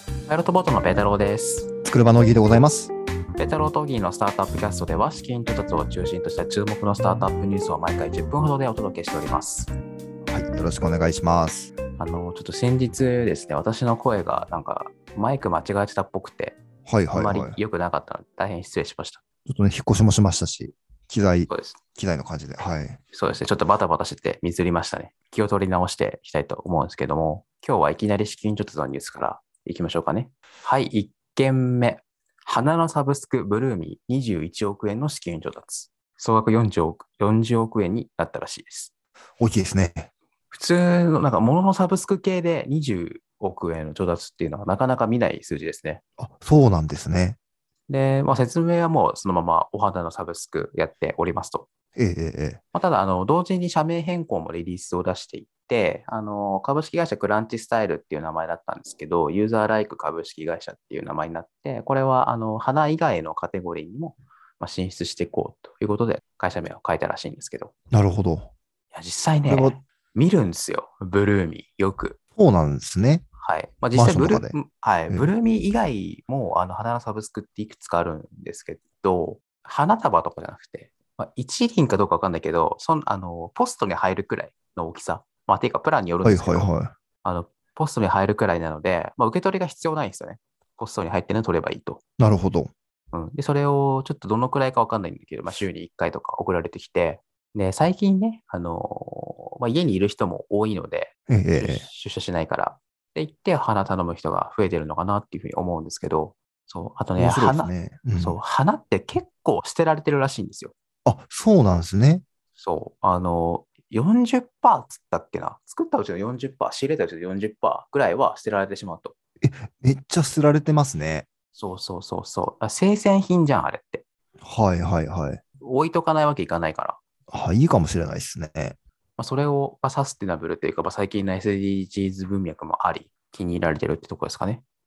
イロットボートのペータローです。作る場のギーでございます。ペータローとギーのスタートアップキャストでは資金調達を中心とした注目のスタートアップニュースを毎回10分ほどでお届けしております。はい、よろしくお願いします。あの、ちょっと先日ですね、私の声がなんかマイク間違えてたっぽくて、はいあはいんまはい。りちょ良くなかったので大変失礼しました。っとね、引っ越しもしましたし、機材、そうです。機材の感じで。はい。そうですね。ちょっとバタバタしててミスりましたね。気を取り直していきたいと思うんですけども、今日はいきなり資金調達のニュースからいきましょうかね。はい、1件目。花のサブスクブルーミー21億円の資金調達。総額40億 ,40 億円になったらしいです。大きいですね。普通のなんか物のサブスク系で20億円の調達っていうのはなかなか見ない数字ですね。あ、そうなんですね。で、まあ、説明はもうそのままお花のサブスクやっておりますと。えええええまあ、ただあの、同時に社名変更もリリースを出していて、あの株式会社クランチスタイルっていう名前だったんですけど、ユーザーライク株式会社っていう名前になって、これはあの花以外のカテゴリーにもまあ進出していこうということで、会社名を変えたらしいんですけど、えなるほど。いや実際ねこれは、見るんですよ、ブルーミー、よく。そうなんですね。はいまあ、実際ブルマンションとー、はいうんブルーミー以外もあの花のサブスクっていくつかあるんですけど、花束とかじゃなくて、まあ、一輪かどうかわかんないけど、そのあのポストに入るくらいの大きさ、まあ、ていうかプランによるんはでいすけはいど、はあのポストに入るくらいなので、まあ、受け取りが必要ないんですよね。ポストに入ってるの取ればいいと。い。なるほど。うん、でそれをちょっとどのくらいかわかんないんだけど、まあ、週に1回とか送られてきて、で最近ね、あのまあ、家にいる人も多いので、えええええ出社しないから。って言って、花頼む人が増えてるのかなっていうふうに思うんですけど、そう、あとえね、面白いです花、ね。うんそう、花って結構捨てられてるらしいんですよ。あ、そうなんですね。そう、あの、40%っつったっけな、作ったうちの40%、仕入れたうちの40%ぐらいは捨てられてしまうと。めっちゃ捨てられてますね。そうそうそうそう。あ生鮮品じゃん、あれって。はいはいはい。置いとかないわけいかないから。あ、いいかもしれないですね。まあ、それを、まあ、サステナブルというか、まあ、最近の SDGs 文脈もあり、気に入られてるってとこですかね。